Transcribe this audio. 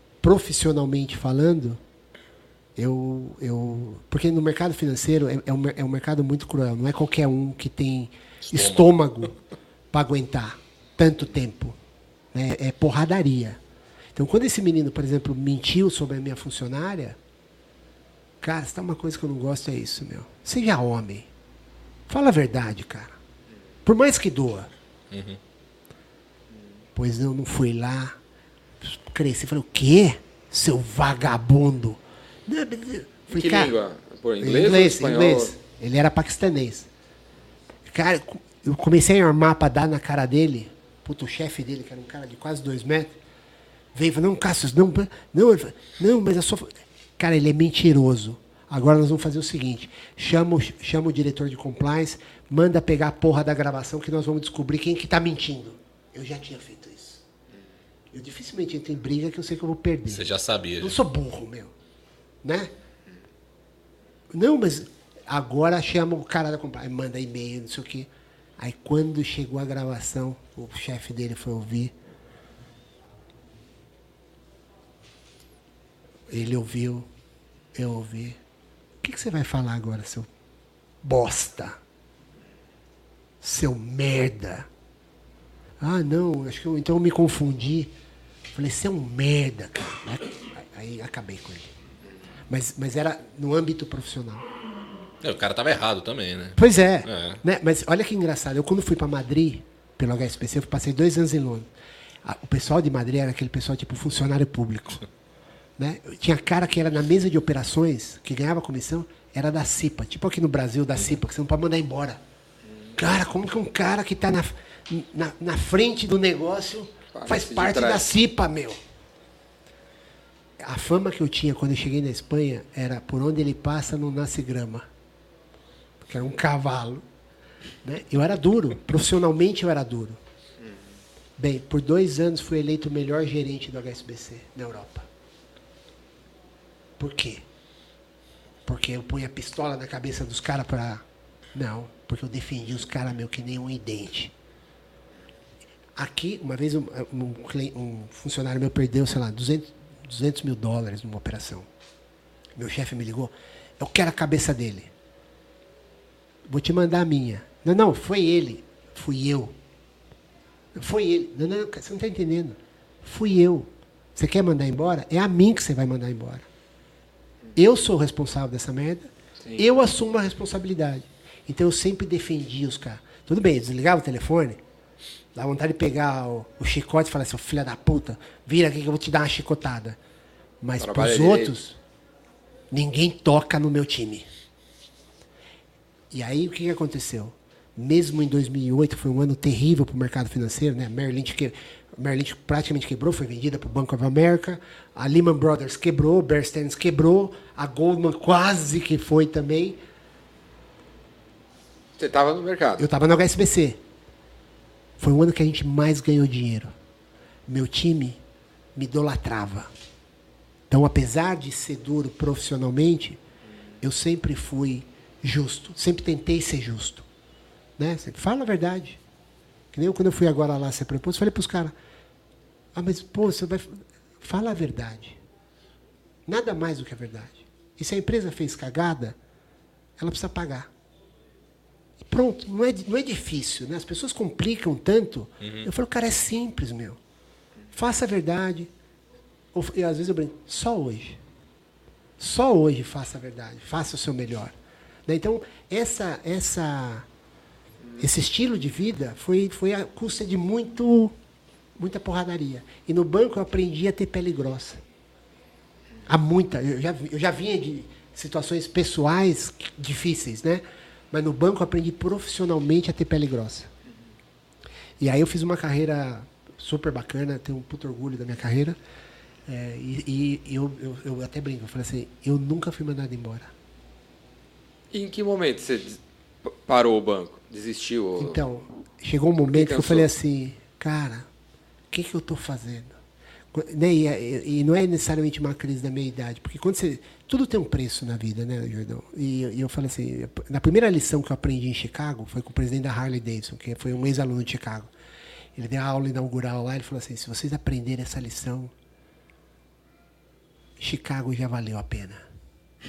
profissionalmente falando, eu, eu porque no mercado financeiro é, é um, é um mercado muito cruel. Não é qualquer um que tem estômago para aguentar tanto tempo. né? É porradaria. Então, quando esse menino, por exemplo, mentiu sobre a minha funcionária, cara, se tá uma coisa que eu não gosto é isso, meu. Seja homem. Fala a verdade, cara. Por mais que doa. Pois eu não fui lá. Cresci. Falei, o quê? Seu vagabundo. Falei, que cara, língua? Por inglês, inglês, espanhol? inglês. Ele era paquistanês. Cara, eu comecei a armar pra dar na cara dele. Puta, o chefe dele, que era um cara de quase dois metros. Veio e falou, não, Cássio, não, não, falou, não, mas a sua. Cara, ele é mentiroso. Agora nós vamos fazer o seguinte: chama o diretor de compliance, manda pegar a porra da gravação que nós vamos descobrir quem que tá mentindo. Eu já tinha feito isso. Eu dificilmente entro em briga que eu sei que eu vou perder. Você já sabia. Eu já. sou burro, meu. Né? Não, mas agora chama o cara da compliance, manda e-mail, não sei o quê. Aí quando chegou a gravação, o chefe dele foi ouvir. Ele ouviu, eu ouvi. O que, que você vai falar agora, seu bosta? Seu merda. Ah, não, acho que eu, então eu me confundi. Falei, você é um merda, cara. Aí, aí acabei com ele. Mas, mas era no âmbito profissional. É, o cara tava errado também, né? Pois é. É. Né? Mas olha que engraçado. Eu, quando fui para Madrid, pelo HSBC, eu passei dois anos em Londres. O pessoal de Madrid era aquele pessoal tipo funcionário público. Né? Tinha cara que era na mesa de operações, que ganhava comissão, era da CIPA. Tipo aqui no Brasil, da CIPA, que você não pode mandar embora. Cara, como que um cara que está na, na, na frente do negócio Parece faz parte da CIPA, meu? A fama que eu tinha quando eu cheguei na Espanha era por onde ele passa não nasce grama. Porque era um cavalo. Né? Eu era duro, profissionalmente eu era duro. Bem, por dois anos fui eleito o melhor gerente do HSBC na Europa. Por quê? Porque eu punha a pistola na cabeça dos caras para. Não, porque eu defendi os caras meu que nem um idente. Aqui, uma vez um, um um funcionário meu perdeu, sei lá, 200, 200 mil dólares numa operação. Meu chefe me ligou, eu quero a cabeça dele. Vou te mandar a minha. Não, não, foi ele. Fui eu. Foi ele. Não, não, você não está entendendo. Fui eu. Você quer mandar embora? É a mim que você vai mandar embora. Eu sou o responsável dessa merda. Sim. Eu assumo a responsabilidade. Então eu sempre defendi os caras. Tudo bem, desligava o telefone. Dá vontade de pegar o, o chicote e falar assim, "Ô, filha da puta, vira aqui que eu vou te dar uma chicotada. Mas pros direito. outros, ninguém toca no meu time. E aí o que, que aconteceu? Mesmo em 2008, foi um ano terrível para o mercado financeiro, né? A Merrill Lynch, que, Merrill Lynch praticamente quebrou, foi vendida para o Bank of America. A Lehman Brothers quebrou, Bear Stearns quebrou, a Goldman quase que foi também. Você estava no mercado. Eu estava no HSBC. Foi o ano que a gente mais ganhou dinheiro. Meu time me idolatrava. Então, apesar de ser duro profissionalmente, eu sempre fui justo. Sempre tentei ser justo. Né? Sempre fala a verdade. Que nem eu, quando eu fui agora lá ser proposto, falei para os caras: Ah, mas pô, você vai. Fala a verdade. Nada mais do que a verdade. E se a empresa fez cagada, ela precisa pagar. Pronto, não é, não é difícil, né? As pessoas complicam tanto. Eu falo, cara, é simples, meu. Faça a verdade. Ou, e às vezes eu brinco, só hoje. Só hoje faça a verdade. Faça o seu melhor. Né? Então, essa, essa, esse estilo de vida foi, foi a custa de muito, muita porradaria. E no banco eu aprendi a ter pele grossa. Há muita. Eu já, eu já vinha de situações pessoais difíceis, né? Mas no banco eu aprendi profissionalmente a ter pele grossa. E aí eu fiz uma carreira super bacana, tenho um puto orgulho da minha carreira. É, e e eu, eu, eu até brinco, eu falei assim, eu nunca fui mandado embora. E em que momento você parou o banco? Desistiu? ou- Então, chegou um momento que eu cansou? falei assim, cara, o que, que eu estou fazendo? Né, e, e- e não é necessariamente uma crise da meia idade, porque quando você. Tudo tem um preço na vida, né, Jordão? E, e eu falei assim, na primeira lição que eu aprendi em Chicago foi com o presidente da Harley Davidson, que foi um ex-aluno de Chicago. Ele deu a aula inaugural lá, ele falou assim, se vocês aprenderem essa lição, Chicago já valeu a pena.